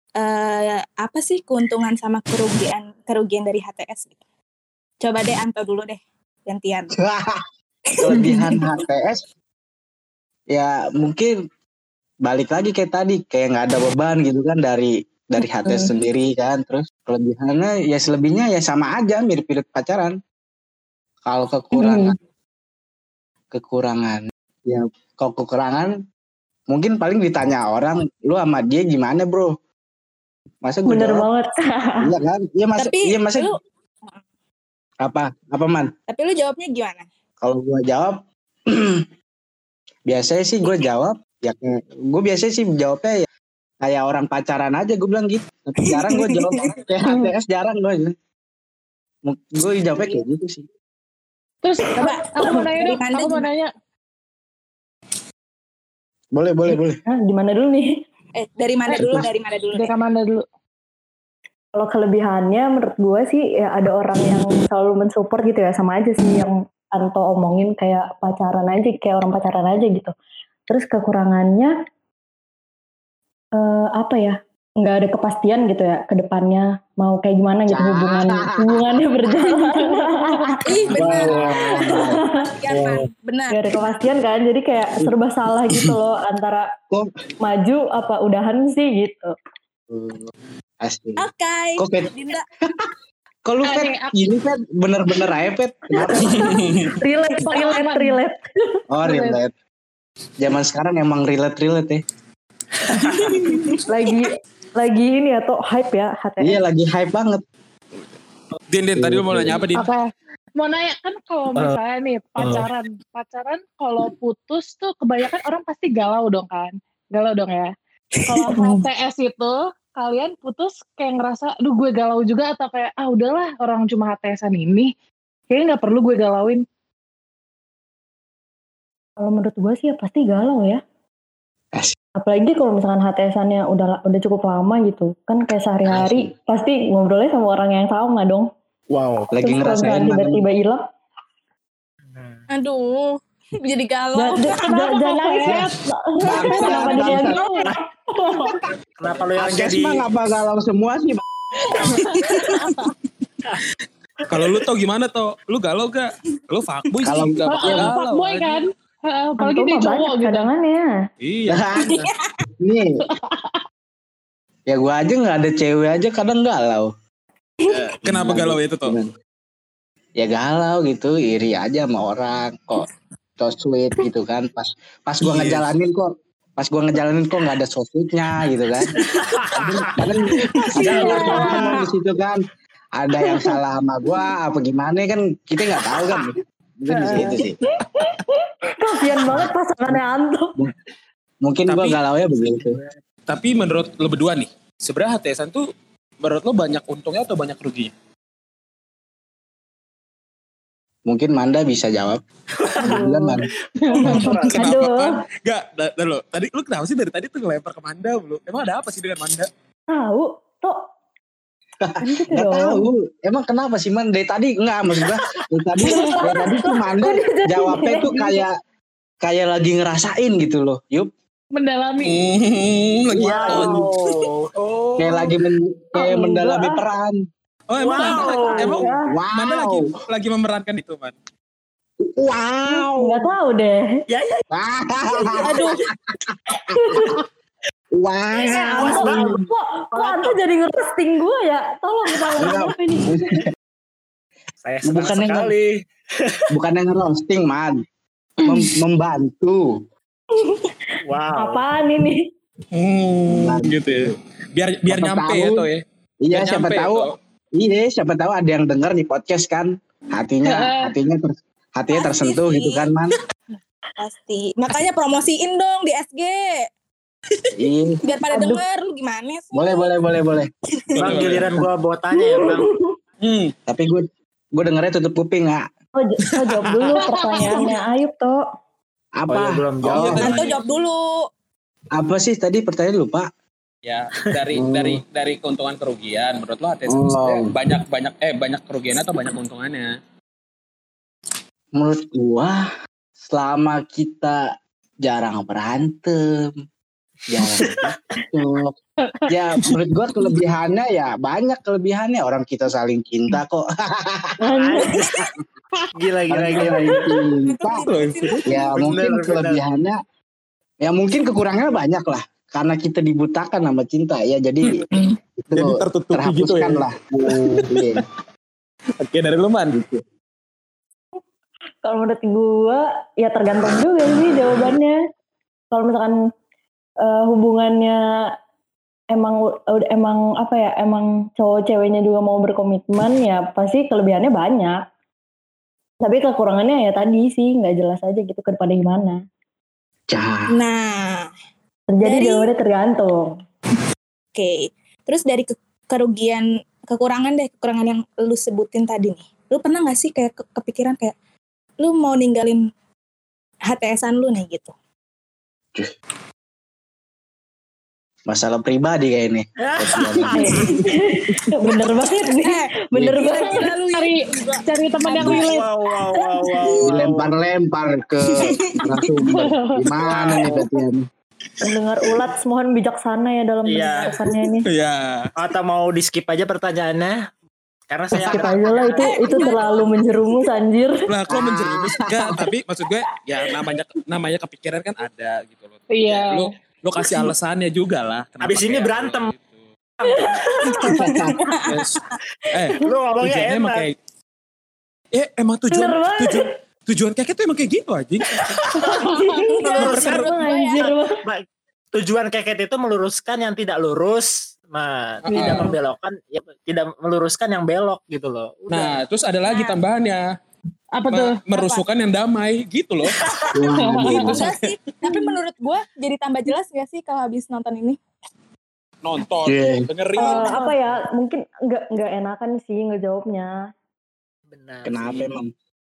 eh apa sih keuntungan sama kerugian kerugian dari HTS gitu? Coba deh Anto dulu deh, gantian. kelebihan HTS ya mungkin balik lagi kayak tadi kayak nggak ada beban gitu kan dari dari HTS sendiri kan terus kelebihannya ya selebihnya ya sama aja mirip-mirip pacaran. Kalau kekurangan. Kekurangan. Ya. Kalau kekurangan mungkin paling ditanya orang lu sama dia gimana bro? Masa gue Bener jawab banget. iya kan? Iya masa Tapi iya masa lu apa? Apa man? Tapi lu jawabnya gimana? kalau gue jawab biasanya sih gue jawab ya gue biasanya sih jawabnya ya kayak orang pacaran aja gue bilang gitu tapi jarang gue jawab kayak HTS jarang gue gue jawabnya kayak gitu sih Terus Coba aku mau nanya dong, aku mau nanya. boleh boleh boleh gimana dulu nih? Eh dari mana Eh, dulu? Dari mana dulu? Dari? Amanda dulu. Kalau kelebihannya menurut gue sih ya ada orang yang selalu mensupport gitu ya sama aja sih yang Anto omongin kayak pacaran aja kayak orang pacaran aja gitu. Terus kekurangannya eh apa ya? nggak ada kepastian gitu ya ke depannya mau kayak gimana gitu hubungan hubungannya berjalan. Ih benar. Iya benar. Gak ada kepastian kan jadi kayak serba salah gitu loh antara Kok- maju apa udahan sih gitu. Asli. Oke. Kok Pet? Dinda. Kok lu Pet? Aku- Gini Pet? Bener-bener aja Pet? Relate, relate, relate. Oh relate. Zaman sekarang emang relate-relate ya. Lagi lagi ini ya tuh hype ya HTS. Iya lagi hype banget. Din Din tadi lu mau nanya apa Din Apa? Mau nanya kan kalau misalnya nih pacaran, pacaran kalau putus tuh kebanyakan orang pasti galau dong kan, galau dong ya. Kalau HTS itu kalian putus kayak ngerasa, aduh gue galau juga atau kayak ah udahlah orang cuma HTSan ini, kayaknya nggak perlu gue galauin. Kalau menurut gue sih ya pasti galau ya. Apalagi kalau misalkan HTS-annya udah udah cukup lama gitu kan kayak sehari-hari pasti ngobrolnya sama orang yang sama dong Wow, lagi terus ngerasain tiba-tiba hilang Aduh, jadi galau. jangan nangis ya kenapa jadi yang gitu Kenapa lu yang jadi mah ngapa galau semua sih? Kalau lu tau gimana tau? Lu galau gak? Lu fuckboy sih Kalau- gak bakal Heeh, galau. fuckboy kan. Apalagi dia cowok gitu. cadangannya Iya. Nih. Ya gua aja nggak ada cewek aja kadang galau. Kenapa galau itu tuh? Ya galau gitu, iri aja sama orang kok so sweet gitu kan. Pas pas gua Yes. ngejalanin kok pas gua ngejalanin kok nggak ada so sweetnya gitu kan. Kadang kadang ada yang ngomong di situ kan. Ada yang salah sama gua apa gimana kan kita nggak tahu kan. Mungkin di situ sih. kasian banget pasangannya Antum Mungkin gua Tapi- galau ya begitu. Tapi menurut lo berdua nih, sebenarnya HTSan tuh menurut lo banyak untungnya atau banyak ruginya? Mungkin Manda bisa jawab. Bulan Manda. Kenapa Aduh. kan? Gak, dah, dah lo. Tadi lu kenapa sih dari tadi tuh ngelempar ke Manda lu? Emang ada apa sih dengan Manda? tahu toh kan gitu Gak tahu. Emang kenapa sih man? Dari tadi enggak maksud gua. Dari tadi dari tadi tuh Manda jawabnya tuh kayak kayak lagi ngerasain gitu loh. Yup. Mendalami. Hmm, lagi Oh. Kayak lagi men- kayak Oh, mendalami enggak. peran. Oh emang Wow. Emang Wow. Manda lagi lagi memerankan itu man. Wow. nggak tahu deh Aduh, Wow. Antum kok kok Antum jadi ngerosting gue ya tolong tolong apa ini Saya senang Bukannya sekali. Bukan yang roasting man. Mem- membantu. Wow. apaan ini Hmm, gitu ya. Biar biar Siapa nyampe tahu. ya toh ya. Iya Biar siapa nyampe, tahu. Toh. Iya siapa tahu ada yang dengar di podcast kan. Hatinya hatinya ter- hatinya Pasti tersentuh sih. gitu kan man. pasti. Makanya promosiin dong di SG. Iya. Biar pada Aduh. denger lu gimana sih? Boleh boleh boleh boleh. Bang giliran gua bawa tanya ya bang. Hmm. Tapi gue gue dengernya tutup kuping nggak? oh, oh, jawab dulu pertanyaannya Ayub toh Oh Apa? ya belum Oh, jawab. iya, Anto jawab dulu. Apa sih tadi pertanyaan lupa? Ya, dari Oh. dari dari keuntungan kerugian menurut lo HTS Oh. banyak banyak eh banyak kerugian atau banyak keuntungannya? Menurut gua selama kita jarang berantem, cekcok, ya menurut gua kelebihannya ya banyak kelebihannya orang kita saling cinta kok. Gila gila gila. cinta, ya Bener, mungkin bener. kelebihannya ya mungkin kekurangannya banyak lah karena kita dibutakan sama cinta ya jadi itu Jadi tertutupi gitu ya. terhapuskan lah. Iya. Oke, dari lu man. kalau menurut gue ya tergantung juga sih jawabannya kalau misalkan eh, hubungannya emang udah emang apa ya emang cowok ceweknya juga mau berkomitmen ya pasti kelebihannya banyak tapi kekurangannya ya tadi sih nggak jelas aja gitu ke depannya gimana. Nah, terjadi Dari- jawabannya tergantung oke. Terus dari ke- kerugian, kekurangan deh, kekurangan yang lu sebutin tadi nih. Lu pernah gak sih kayak ke- kepikiran kayak lu mau ninggalin HTSan lu nih gitu? Masalah pribadi kayak ini. bener banget nih Eh, bener gila, banget gila lu ya. Cari cari teman yang relate. Wow wow wow wow. dilempar-lempar ke narasumber. Gimana nih Betian? mendengar ulat mohon bijaksana ya dalam Iya. penjelasannya ini Iya. Atau mau di skip aja pertanyaannya? Karena saya skip aja lah itu itu terlalu menjerumus anjir Lah kok menjerumus enggak, tapi maksud gue ya namanya namanya kepikiran kan ada gitu loh. Iya. Lu lu kasih alasannya juga lah. Abis ini berantem. gitu. Yes. Eh, lu ngomongnya tujuannya emang enak. kayak Eh, emang tujuan tujuan tujuan keket tuh emang kayak gitu anjing. Meluruskan Bang, anjir tujuan keket itu meluruskan yang tidak lurus, nah, Ah. tidak membelokkan, ya, tidak meluruskan yang belok gitu loh. Udah. Nah, terus ada lagi tambahannya. Apa tuh? merusukan yang damai gitu loh. Enggak sih, tapi menurut gua jadi tambah jelas gak sih kalau habis nonton ini? Nonton, Iya. dengerin. Eh, apa ya mungkin nggak nggak enakan sih ngejawabnya Benar. Kenapa sih. emang?